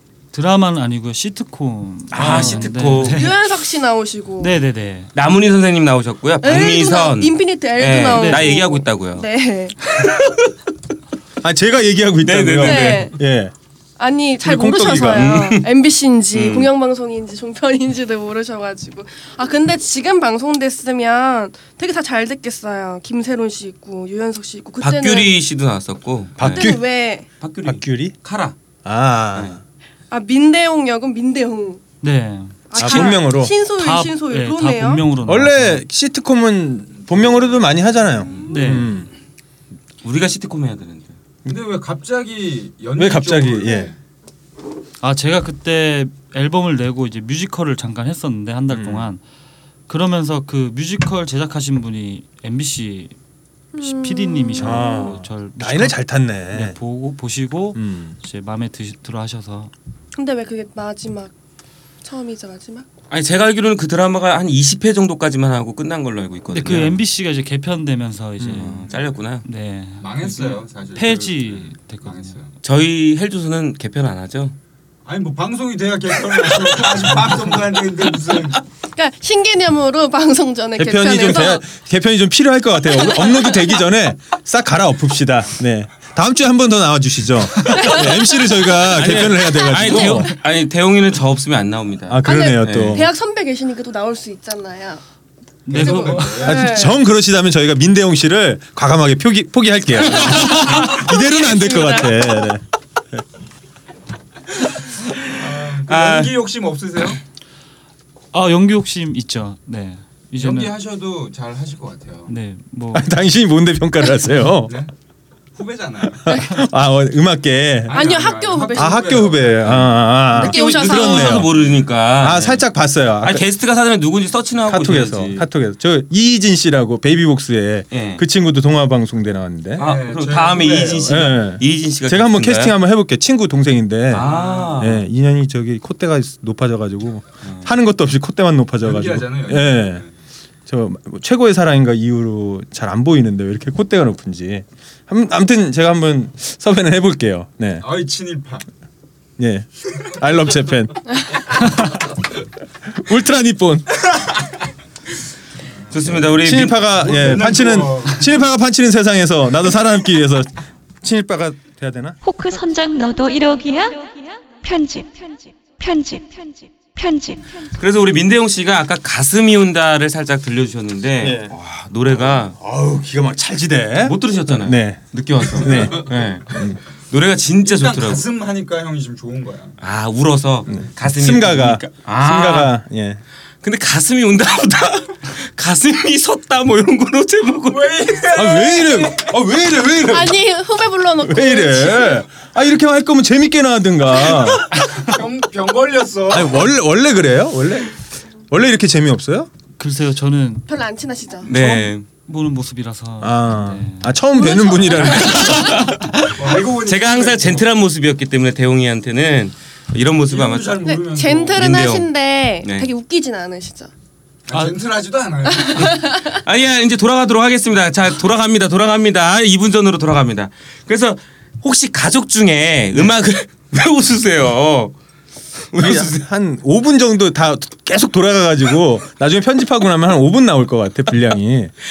드라마는 아니고요. 시트콤. 아, 시트콤. 네, 유현석 씨 나오시고 네, 네, 네. 나문희 선생님 나오셨고요. 엘도 나 박미선. 네, 인피니트 엘도 예, 나오고 나 얘기하고 있다고요. 네. 아 제가 얘기하고 있다고요. 네. 예. 아니 잘 우리 모르셔서요. 음. MBC인지 공영방송인지 종편인지도 모르셔가지고 아 근데 지금 방송됐으면 되게 다 잘 됐겠어요. 김세론 씨 있고 유현석 씨 있고 그때는 박규리 씨도 나왔었고. 네, 박- 그때는 왜? 박규리. 박규리? 카라. 아. 아 민대용 역은 민대용. 네. 아, 다 본명으로? 음, 신소유 다, 신소유 네, 다 그러네요. 본명으로. 나와서. 원래 시트콤은 본명으로도 많이 하잖아요. 네. 음. 우리가 시트콤 해야 되는데. 근데 왜 갑자기 연? 왜 갑자기 예. 아 제가 그때 앨범을 내고 이제 뮤지컬을 잠깐 했었는데 한 달 음. 동안 그러면서 그 뮤지컬 제작하신 분이 MBC 음. PD님이셔서 아. 저를 라인을 잘 탔네. 네, 보고 보시고 음. 이제 마음에 드, 들어 하셔서 근데 왜 그게 마지막 처음이자 마지막? 아니 제가 알기로는 그 드라마가 한 20회 정도까지만 하고 끝난 걸로 알고 근데 있거든요. 그 MBC가 이제 개편되면서 이제 음, 잘렸구나. 네 아, 망했어요, 사실. 폐지 그- 됐거든요. 망했어요. 저희 헬조선은 개편 안 하죠. 아니 뭐 방송이 돼야 개편을 하고 아직 방송도 안 되는데 무슨 그러니까 신개념으로 방송 전에 개편이 좀 개편해서 돼야, 개편이 좀 필요할 것 같아요. 어, 업- 업로드 되기 전에 싹 갈아엎읍시다. 네. 다음 주에 한 번 더 나와 주시죠. 네, MC를 저희가 개편을 해야 돼 아니 가지고. 대용 아니 대용이는 저 없으면 안 나옵니다. 아 그러네요 아니, 또. 대학 선배 계시니까 또 나올 수 있잖아요. 네, 그, 아, 정 그러시다면 저희가 민대용 씨를 과감하게 포기 포기할게요. 이대로는 안 될 것 같아. 네. 그 아. 연기 욕심 없으세요? 아 연기 욕심 있죠. 네 연기 이제는 하셔도 잘 하실 것 같아요. 네뭐 아, 당신이 뭔데 평가를 하세요? 네? 후배잖아요. 아 어, 음악계. 아니요, 아니, 학교 아니, 후배. 아 학교 후배. 아, 아, 아. 늦게 오셔서. 서그 모르니까. 아 살짝 봤어요. 아 아까 게스트 가사는 누군지 서치나 하고 카톡에서 오셔야지. 카톡에서 저 이희진 씨라고 베이비복스에 예. 그 친구도 동화 방송대 나왔는데. 아 네, 그럼 저희 다음에 후배예요. 이진 예, 씨가 예. 이진 씨가 제가 한번 게스트인가요? 캐스팅 한번 해볼게. 친구 동생인데. 아. 예, 인연이 저기 콧대가 높아져가지고 하는 것도 없이 콧대만 높아져가지고. 연기하잖아요. 예. 저뭐 최고의 사랑인가 이후로 잘 안 보이는데 왜 이렇게 콧대가 높은지. 함- 아무튼 제가 한번 섭외는 해볼게요. 네. 아이 친일파. 예. I love Japan. 울트라 니폰. 좋습니다. 우리 민- 친일파가 예, 맨날 판치는 좋아. 친일파가 판치는 세상에서 나도 살아남기 위해서 친일파가 돼야 되나? 호크 선장 너도 1억이야? 편집, 편집, 편집, 편집, 편집. 그래서 우리 민대용 씨가 아까 가슴이 온다를 살짝 들려주셨는데 네. 예. 와, 노래가 아우 기가 막 찰지대. 못 들으셨잖아요. 네. 늦게 와서. 네. 예. 노래가 진짜 일단 좋더라고. 가슴 하니까 형이 지금 좋은 거야. 아 울어서 네. 가슴이 승가가 울리니까. 아, 승가가 예. 근데 가슴이 온다보다 가슴이 섰다 뭐 이런 거로 제목을 아 왜 이래? 아 왜 이래? 왜 이래? 아니 후배 불러놓고 왜 이래? 아 이렇게 할 거면 재밌게 나든가. 병, 병 걸렸어. 아니 원래 원래 그래요? 원래 원래 이렇게 재미 없어요? 글쎄요 저는 별로 안 친하시죠? 네. 보는 모습이라서 아, 네. 아 처음 뵈는 분이라는. 와, 알고 보니 제가 항상 젠틀한 모습이었기 때문에 대웅이한테는 이런 모습 아마 이름도 잘 근데 모르면서 젠틀은 민대요. 하신데 네. 되게 웃기진 않으시죠? 아, 젠틀하지도 않아요. 아니야 예, 이제 돌아가도록 하겠습니다. 자 돌아갑니다. 돌아갑니다. 2분 전으로 돌아갑니다. 네. 그래서 혹시 가족 중에 음악을 왜 웃으세요? 한 5분 정도 다 계속 돌아가가지고 나중에 편집하고 나면 한 5분 나올 것 같아 분량이.